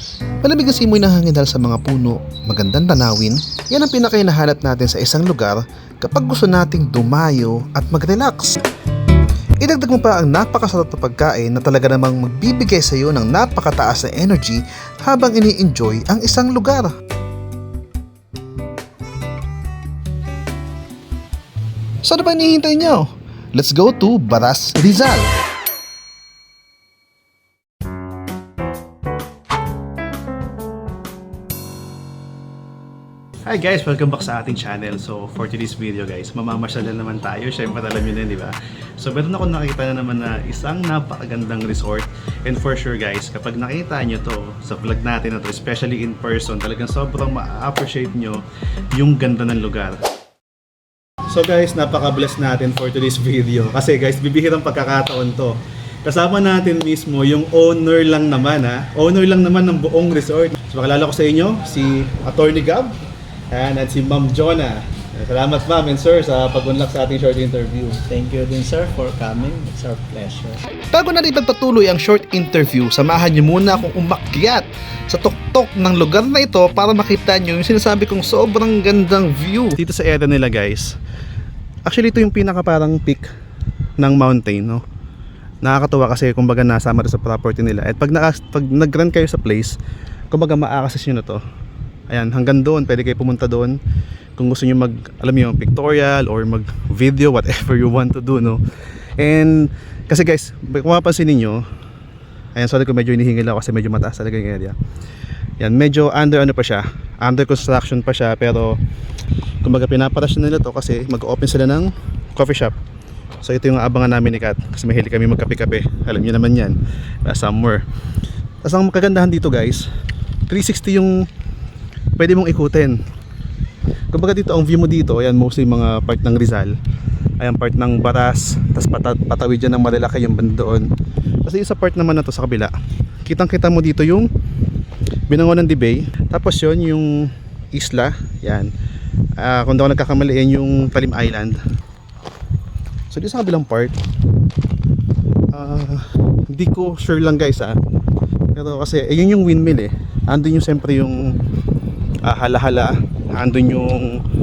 malamig ang simoy ng hangin dahil sa mga puno, magandang tanawin, yan ang pinakainahanap natin sa isang lugar kapag gusto nating dumayo at mag-relax. Idagdag mo pa ang napakasarap na pagkain na talaga namang magbibigay sa iyo ng napakataas na energy habang ini-enjoy ang isang lugar. So ano ba hinihintay nyo? Let's go to Baras Rizal. Hi guys! Welcome back sa ating channel. So for today's video guys, mamamasyal na naman tayo. Siyempre alam nyo na di ba? So meron ako nakita na naman na isang napakagandang resort. And for sure guys, kapag nakita nyo to sa vlog natin na to, especially in person, talagang sobrang ma-appreciate nyo yung ganda ng lugar. So guys, napaka-bless natin for today's video. Kasi guys, bibihirang pagkakataon to. Kasama natin mismo yung owner lang naman ha. Owner lang naman ng buong resort. So makilala ko sa inyo, si Attorney Gab. Ayan, at si Ma'am Jonah. Salamat ma'am and sir sa pag-unlock sa ating short interview. Thank you din sir for coming. It's our pleasure. Bago natin ipagpatuloy ang short interview, samahan niyo muna akong umakyat sa tuktok ng lugar na ito para makita niyo yung sinasabi kong sobrang gandang view. Dito sa area nila guys, actually ito yung pinaka parang peak ng mountain, no? Nakakatuwa kasi kumbaga nasama rin sa property nila. At pag, naka, pag nag-run kayo sa place, kumbaga ma-access nyo na to. Ayan, hanggang doon, pwede kayo pumunta doon. Kung gusto niyo mag, alam niyo, pictorial or mag video, whatever you want to do, no? And, kasi guys, kung mapapansin niyo ayan, sorry kung medyo hinihingil ako kasi medyo mataas talaga yung area. Yan, medyo under ano pa siya, under construction pa siya, pero kumbaga pinaparasyon nila to kasi mag-open sila ng coffee shop. So ito yung abangan namin ni Kat kasi mahilig kami magkape-kape. Alam niyo naman yan, uh, somewhere. Tapos ang kagandahan dito guys, 360 yung pwede mong ikutin. Kumbaga dito ang view mo dito, ayan mostly mga part ng Rizal. Ayan part ng Baras, tapos pata- patawid dyan ng Marilaki yung banda doon. Kasi yung sa part naman na to sa kabila, kitang kita mo dito yung Binangonan de Bay. Tapos yon yung isla, yan. Ah, kung daw nagkakamali yan yung Talim Island. So dito sa kabilang part, ah, hindi ko sure lang guys ah. Pero kasi eh, yun yung windmill eh. Andun yung siyempre yung ah, hala-hala, andun yung